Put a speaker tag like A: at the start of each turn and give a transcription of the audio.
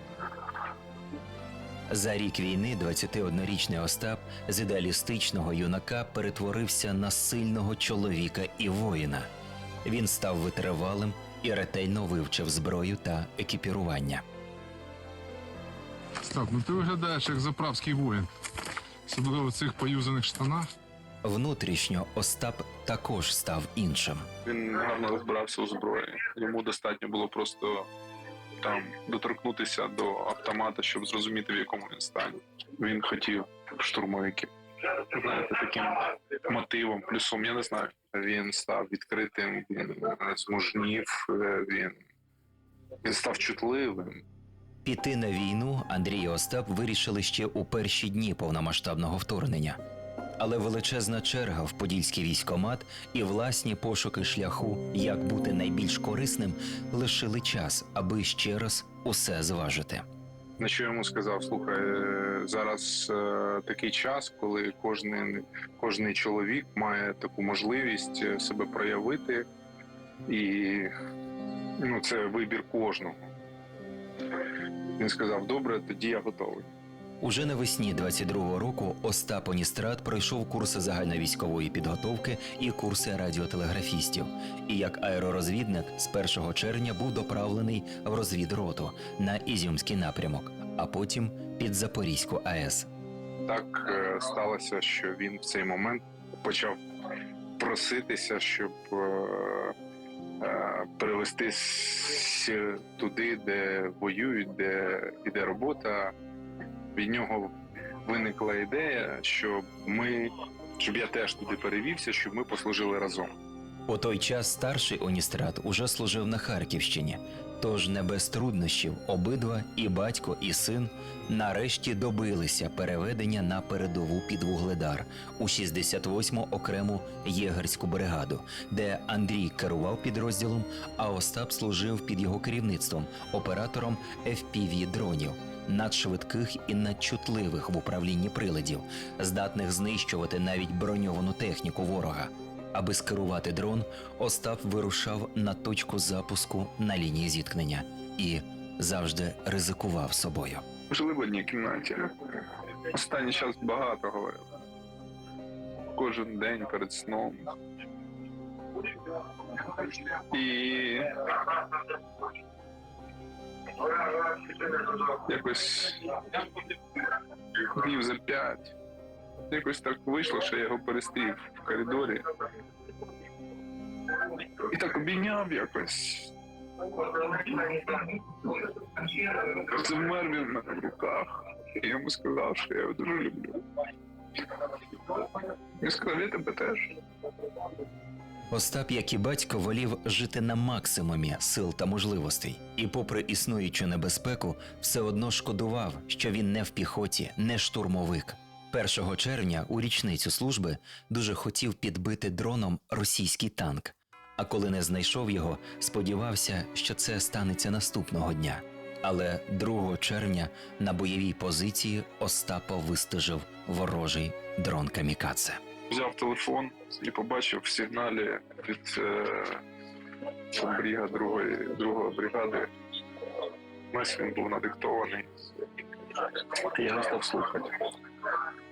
A: За рік війни 21-річний Остап з ідеалістичного юнака перетворився на сильного чоловіка і воїна. Він став витривалим і ретельно вивчив зброю та екіпірування.
B: Стап, ну ти виглядаєш як заправський воїн. Особливо в цих поюзаних штанах.
A: Внутрішньо Остап також став іншим.
C: Він гарно розбирався у зброї. Йому достатньо було просто там доторкнутися до автомата, щоб зрозуміти, в якому він стані. Він хотів штурмовиків. Знаєте, таким мотивом, плюсом, я не знаю. Він став відкритим, він змужнів, він, він став чутливим.
A: Піти на війну Андрій і Остап вирішили ще у перші дні повномасштабного вторгнення. Але величезна черга в подільський військомат і власні пошуки шляху, як бути найбільш корисним, лишили час, аби ще раз усе зважити.
C: На що йому сказав: слухай, е, зараз е, такий час, коли кожний, кожний чоловік має таку можливість е, себе проявити, і ну, це вибір кожного. Він сказав: добре, тоді я готовий.
A: Уже навесні 22-го року Остап Оністрат пройшов курси загальновійськової підготовки і курси радіотелеграфістів. І як аеророзвідник з 1 червня був доправлений в розвідроту на Ізюмський напрямок, а потім під Запорізьку АЕС.
C: Так е, сталося, що він в цей момент почав проситися, щоб е, е, перевестись туди, де воюють, де іде робота. Від нього виникла ідея, щоб ми, щоб я теж туди перевівся, щоб ми послужили разом.
A: У той час старший Оністрат уже служив на Харківщині, тож не без труднощів обидва і батько, і син нарешті добилися переведення на передову під Вугледар у 68-му окрему єгерську бригаду, де Андрій керував підрозділом, а Остап служив під його керівництвом оператором fpv дронів надшвидких і надчутливих в управлінні приладів, здатних знищувати навіть броньовану техніку ворога. Аби скерувати дрон, Остап вирушав на точку запуску на лінії зіткнення і завжди ризикував собою.
C: Жили в одній кімнаті. Останній час багато говорив. Кожен день перед сном. І якось днів за п'ять. Якось так вийшло, що я його перестрів в коридорі. І так обійняв якось. Замер він в мене в руках. І йому сказав, що я його дуже люблю. Він сказав, я тебе теж.
A: Остап, як і батько, волів жити на максимумі сил та можливостей, і, попри існуючу небезпеку, все одно шкодував, що він не в піхоті, не штурмовик. 1 червня у річницю служби дуже хотів підбити дроном російський танк. А коли не знайшов його, сподівався, що це станеться наступного дня. Але 2 червня на бойовій позиції Остапа вистежив ворожий дрон Камікадзе.
C: Взяв телефон і побачив в сигналі від е, брига другої, другої бригади. Мес він був надиктований. Я став слухати.